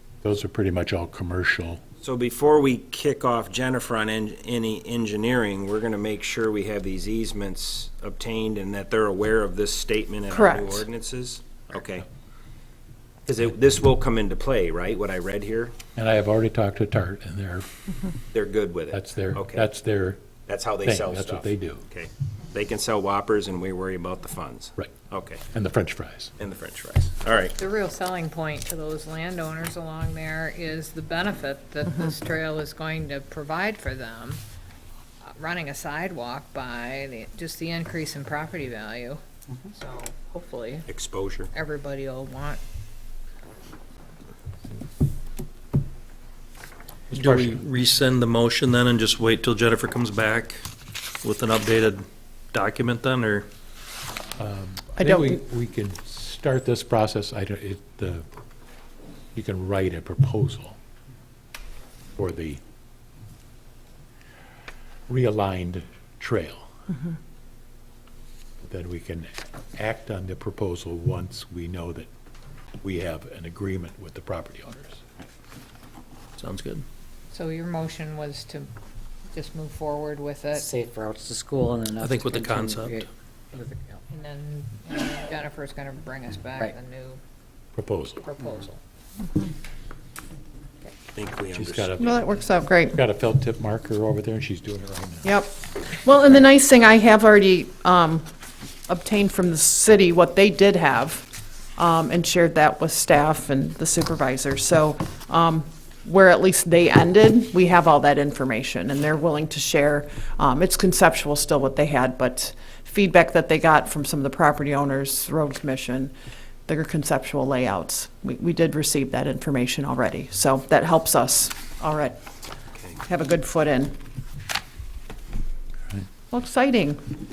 Those are pretty much all commercial. So before we kick off Jennifer on en- any engineering, we're gonna make sure we have these easements obtained and that they're aware of this statement in our new Correct. ordinances? Okay. Because this will come into play, right, what I read here? And I have already talked to Tart, and they're, They're good with it? that's their, Okay, that's their that's how they thing, sell stuff? that's what they do. Okay. They can sell Whoppers and we worry about the funds? Right, Okay, and the french fries. and the french fries. All right, the real selling point to those landowners along there is the benefit that this trail is going to provide for them. Uh, Running a sidewalk by, the- just the increase in property value, so hopefully exposure. everybody will want Do we rescind the motion then and just wait till Jennifer comes back with an updated document then, or? I think don't, We we can start this process, I don't, it, the, you can write a proposal for the realigned trail. Mm-hmm. Then we can act on the proposal once we know that we have an agreement with the property owners. Sounds good. So your motion was to just move forward with it, Safe routes to school and enough. I think to with the continue to concept. create- with the- yeah. and then and then Jennifer's gonna bring us back Right. the new Proposal. proposal. I think we She's understand. got no, a, that works out great. got a felt tip marker over there, and she's doing it right now. Yep. Well, and the nice thing, I have already um, obtained from the city what they did have um, and shared that with staff and the supervisor. So um, where at least they ended, we have all that information and they're willing to share. Um, It's conceptual still what they had, but feedback that they got from some of the property owners, road commission, their conceptual layouts. We we did receive that information already, so that helps us All right, have a good foot in. Well, exciting.